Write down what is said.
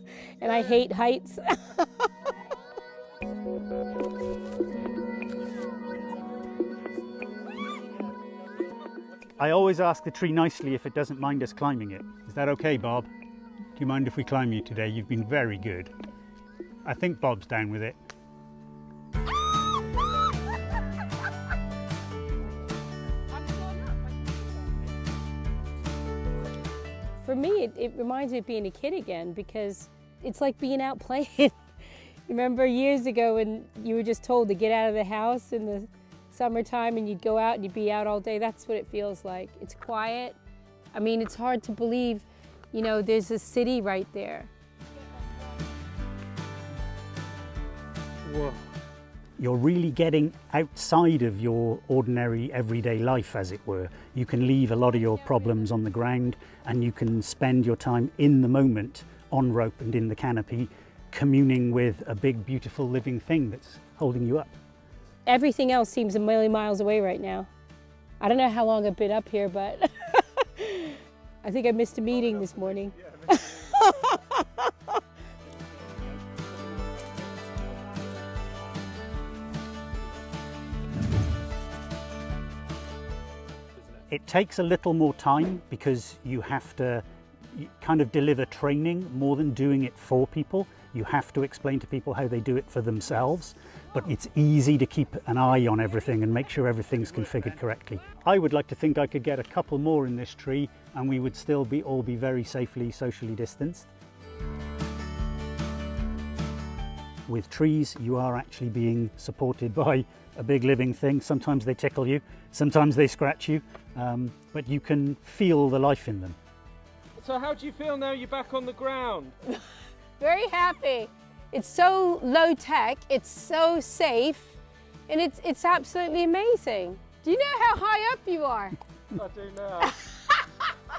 and I hate heights. I always ask the tree nicely if it doesn't mind us climbing it. Is that okay, Bob? Do you mind if we climb you today? You've been very good. I think Bob's down with it. For me, it, it reminds me of being a kid again because it's like being out playing. Remember years ago when you were just told to get out of the house in the summertime and you'd go out and you'd be out all day? That's what it feels like. It's quiet. I mean, it's hard to believe, you know, there's a city right there. Whoa. You're really getting outside of your ordinary everyday life, as it were. You can leave a lot of your problems on the ground and you can spend your time in the moment on rope and in the canopy, communing with a big, beautiful living thing that's holding you up. Everything else seems a million miles away right now. I don't know how long I've been up here, but I think I missed a meeting this morning. It takes a little more time because you have to kind of deliver training more than doing it for people. You have to explain to people how they do it for themselves, but it's easy to keep an eye on everything and make sure everything's configured correctly. I would like to think I could get a couple more in this tree and we would still be all be very safely socially distanced. With trees, you are actually being supported by a big living thing. Sometimes they tickle you, sometimes they scratch you, um, but you can feel the life in them. So how do you feel now you're back on the ground? Very happy. It's so low tech, it's so safe, and it's, it's absolutely amazing. Do you know how high up you are? I do now.